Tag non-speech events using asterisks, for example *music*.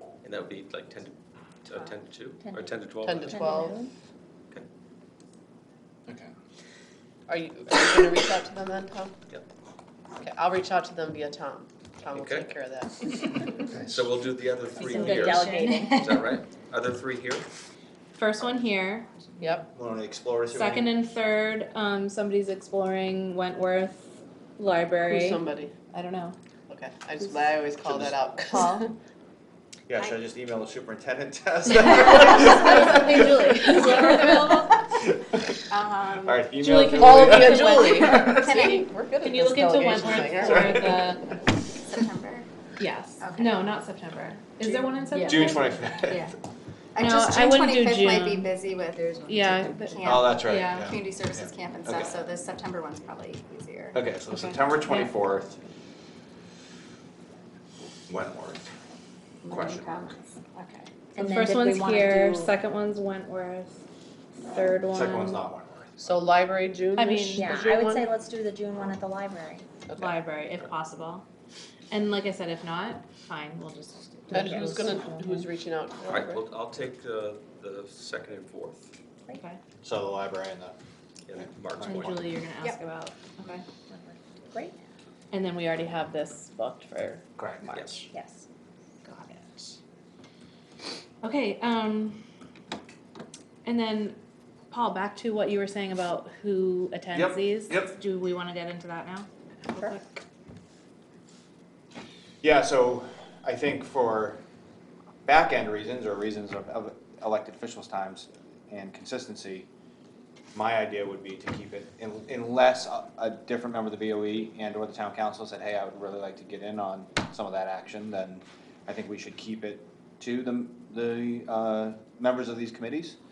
And that would be like ten to, uh, ten to two, or ten to twelve? 10 to right? 12. Okay. Are you, are you gonna reach out to them then, Tom? Yep. Okay, I'll reach out to them via Tom. Tom will Okay. take care of that. Okay. So we'll do the other three some here, good is *laughs* delegating. that right? Other three here? First one here. Yep, Want to explore this? Second and third, um, somebody's exploring Wentworth who's Library. somebody? I don't know. Okay, I just, I always call that out. 'cause- *laughs* Paul? Yeah, should I just email the superintendent *laughs* *laughs* test? Hey, Julie, is Wentworth available? *laughs* Um, All right, email Julie, can *laughs* Julie. you All look via into Julie. *laughs* Wentworth? See, we're good at Can you this look into delegation Wentworth thing, aren't we? for the, September. yes, Okay. no, not September. Is there one in September? June twenty-fifth. Yeah. I No, just I June wouldn't twenty do fifth might be June. busy with there's Yeah, but- Oh, camp, that's right, Yeah. yeah. community services camp and Okay. stuff, so the September one's probably easier. Okay, so Okay. September Yeah. twenty-fourth. Wentworth. Question mark. Okay. The And then first did we one's wanna here, do- second one's Wentworth, third one. Second one's not Wentworth. So library June. I mean, Yeah, I would say let's do the June one at the library. Library, if possible. And like I said, if not, fine, we'll just. do And those. who's gonna, who's reaching out? to All right, library? well, I'll take the, the second and fourth, Okay. So the library and the, and Mark's And point. Julie, you're gonna ask Yep. about, okay. Great. And then we already have this booked for Yes. correct, March. Yes. Got it. Okay, um, and then, Paul, back to what you were saying about who attends Yep, these. yep. Do we wanna get into that now? Real Sure. quick? Yeah, so I think for back-end reasons or reasons of of elected officials' times and consistency, my idea would be to keep it, un- unless a, a different member of the BOE and/or the town council said, hey, I would really like to get in on some of that action, then I think we should keep it to the, the, uh, members of these committees,